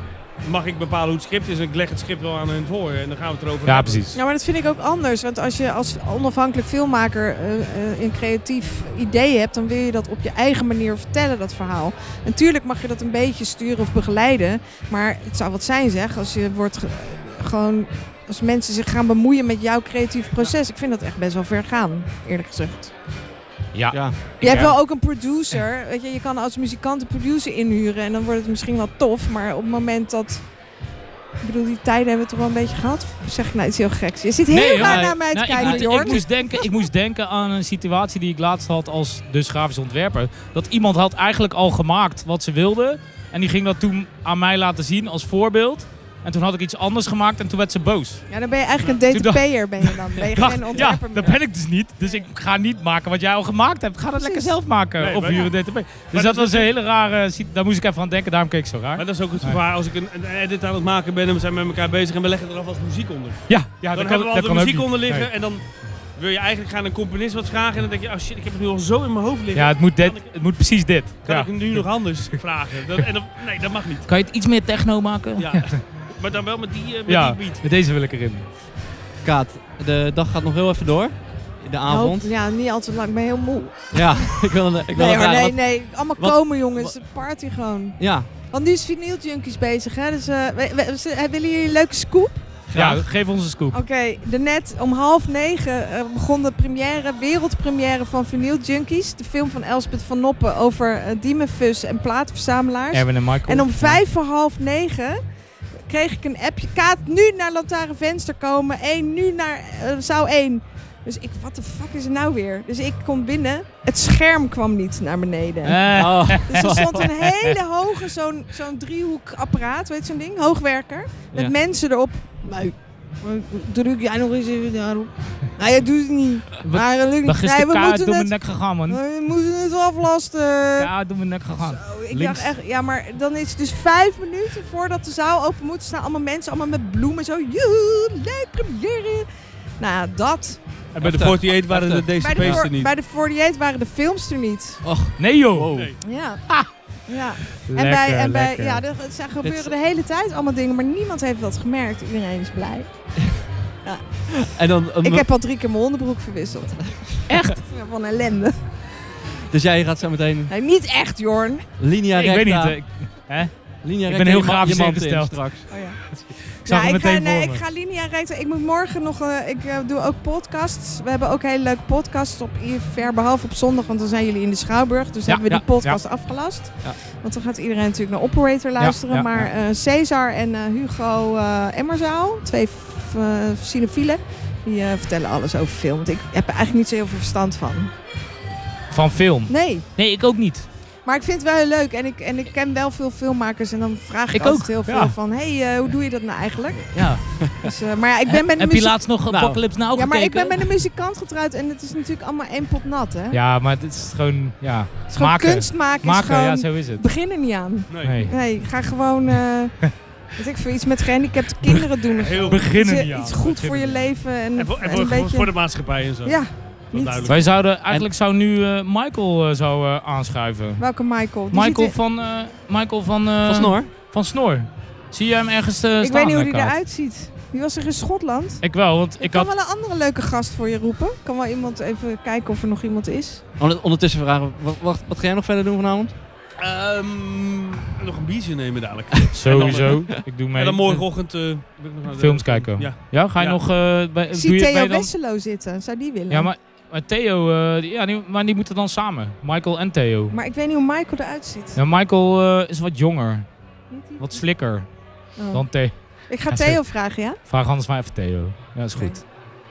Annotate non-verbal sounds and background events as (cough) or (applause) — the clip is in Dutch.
be- mag ik bepalen hoe het script is en ik leg het script wel aan hen voor en dan gaan we het erover Ja, hebben. precies. Ja, maar dat vind ik ook anders. Want als je als onafhankelijk filmmaker eh, eh, een creatief idee hebt, dan wil je dat op je eigen manier vertellen, dat verhaal. Natuurlijk mag je dat een beetje sturen of begeleiden. Maar het zou wat zijn, zeg, als je wordt ge- gewoon. Als mensen zich gaan bemoeien met jouw creatief proces. Ik vind dat echt best wel ver gaan, eerlijk gezegd. Ja. Ja. Je hebt wel ook een producer. Weet je, je kan als muzikant een producer inhuren. En dan wordt het misschien wel tof. Maar op het moment dat... Ik bedoel, die tijden hebben we toch wel een beetje gehad? Of zeg ik nou iets heel geks? Je zit heel Nee, raar maar- naar mij te Nou, ik, kijken, moet- Jorn. ik, moest denken, ik moest denken aan een situatie die ik laatst had als dus grafisch ontwerper. Dat iemand had eigenlijk al gemaakt wat ze wilde. En die ging dat toen aan mij laten zien als voorbeeld. En toen had ik iets anders gemaakt en toen werd ze boos. Ja, dan ben je eigenlijk Ja. een Toen dacht- DTP'er ben je dan. Ben je Ik dacht, geen (laughs) ja, ontwerper dat meer. ben ik dus niet. Dus ik ga niet maken wat jij al gemaakt hebt. Ga dat Precies. lekker zelf maken. Nee, of maar- huren DTP. Dus Maar dat dat is- was een hele rare... sit- Daar moest ik even aan denken, daarom keek ik zo raar. Maar dat is ook het gevaar als ik een, een edit aan het maken ben en we zijn met elkaar bezig en we leggen er alvast muziek onder. Ja, ja dan dat kan, hebben dat we altijd kan ook muziek niet. onder liggen Nee. en dan wil je eigenlijk gaan een componist wat vragen en dan denk je, oh shit, ik heb het nu al zo in mijn hoofd liggen. Ja, het moet, dit, Kan ik- het moet precies dit. Kan ja. ik het nu nog anders (laughs) vragen? Dat, en dan, nee, dat mag niet. kan je het iets meer techno maken? (laughs) Ja. maar dan wel met die, eh, met Ja, die beat. met deze wil ik erin. Kaat, de dag gaat nog heel even door. De avond. Hoop- Ja, niet al te lang. Ik ben heel moe. Ja, (laughs) ik wil een, ik wil nee, een hoor, vraag. nee, Wat- nee. Allemaal wat- komen, jongens. De Party gewoon. Ja, Want nu is Vinyl Junkies bezig, hè. Dus, eh, we- we- ze- eh, willen jullie een leuke scoop? Ja, graag. geef ons een scoop. Oké, de net om half negen eh, begon de première, wereldpremière van Vinyl Junkies. De film van Elspeth van Noppen over eh, diemenfus en plaatverzamelaars. Erwin en Michael. En om vijf voor half negen kreeg ik een appje. Kaat, nu naar Lantaren Venster komen. Eén, nu naar eh, zaal 1. Dus ik, wat de fuck is er nou weer? Dus ik kom binnen. Het scherm kwam niet naar beneden. Eh, Oh, Dus er stond (laughs) een hele hoge, zo'n zo'n driehoekapparaat, weet je zo'n ding? Hoogwerker. Met Ja. mensen erop. Nou, druk jij nog eens even daarop. Nou, jij doet het niet. Maar dat lukt Dan niet. is Nee, de we kaart door moeten mijn het, Eh. nek gegaan, man. we moeten het aflasten. Kaart door mijn nek gegaan. Zo, ik Links. dacht echt, ja, maar dan is het dus vijf minuten voordat de zaal open moet, staan allemaal mensen allemaal met bloemen zo. Joehoe, leuk première. Nou ja, dat. En bij de 48 waren de Bij de, voor- bij de 48 waren de films er niet. och, Nee joh. wow. Nee. Ja. ja. Lekker, en bij, en bij lekker. ja, er, het zijn gebeuren Dit is- de hele tijd allemaal dingen, maar niemand heeft dat gemerkt. Iedereen is blij. En dan, eh, een- Ik heb al drie keer mijn onderbroek verwisseld. Echt? Ja, Van ellende. Dus jij gaat zo meteen Nee, niet echt, Jorn. linea Ik recta. weet niet. eh, Ik, linea ik recta ben heel je ma- je grafisch mand in ingesteld. straks. Oh ja. (laughs) ik zag ja, hem ik ga, meteen nee, voor ik me. ga linea recta. Ik moet morgen nog... eh, ik eh, doe ook podcasts. We hebben ook hele leuke podcasts op IFR. Behalve op zondag, want dan zijn jullie in de Schouwburg. Dus Ja, hebben we die ja, podcast afgelast. Ja. Want dan gaat iedereen natuurlijk naar Operator luisteren. ja, maar ja. eh, Cesar en eh, Hugo eh, Emmerzaal, twee f- eh, cinefielen... Die eh, vertellen alles over film. Want ik heb er eigenlijk niet zo heel veel verstand van. Van film. Nee. Nee, ik ook niet. Maar ik vind het wel heel leuk. En ik, en ik ken wel veel filmmakers. En dan vraag ik, Ik altijd ook, heel veel ja. van... Hé, hey, eh, hoe doe je dat nou eigenlijk? Ja. Dus, eh, maar ja, ik ben met de Heb je muziek... laatst nog Nou. Apocalypse Now Ja, maar ik gekeken? ben met een muzikant getrouwd en het is natuurlijk allemaal één pot nat, hè? Ja, maar het is gewoon... Ja. het is gewoon maken. kunst maken, is Maken, gewoon... ja, zo is het. Begin er niet aan. Nee. Nee, ga (laughs) gewoon... eh weet ik veel, iets met gehandicapte kinderen doen. of Heel Beginnen iets, niet aan. iets goed voor je Beginnen leven en, En voor, en en voor- een beetje... voor de maatschappij en zo. ja, niet- niet. duidelijk. Wij zouden... Eigenlijk zou nu eh, Michael eh, zou, eh, aanschuiven. Welke Michael? Die zit Michael in- van... eh, Michael van... eh, Van Snor? Van Snor. Zie jij hem ergens eh, ik staan? weet niet hoe die Kaat? eruit ziet. Wie was er in Schotland? Ik wel, want Ik ik kan had... wel een andere leuke gast voor je roepen. Kan wel iemand even kijken of er nog iemand is. Ondert- Ondertussen vragen, we- wa- wacht, wat ga jij nog verder doen (laughs) vanavond? Ehm, nog een biertje nemen dadelijk. Sowieso, ik doe mee. En dan morgenochtend... eh, wil ik nog naar de- Films kijken. Ja. Ja, ga je Ja. nog... eh bij, Ik doe zie je, ben Theo je dan- Wesselo zitten. Zou die willen? Ja, maar, maar Theo... eh, die- ja, die- maar die moeten dan samen. Michael en Theo. Maar ik weet niet hoe Michael eruit ziet. Ja, Michael eh, is wat jonger. Niet die? Wat slikker Oh. dan Theo. Ik ga Ja, Theo zeker. vragen, ja? Vraag anders maar even Theo. Ja, is goed.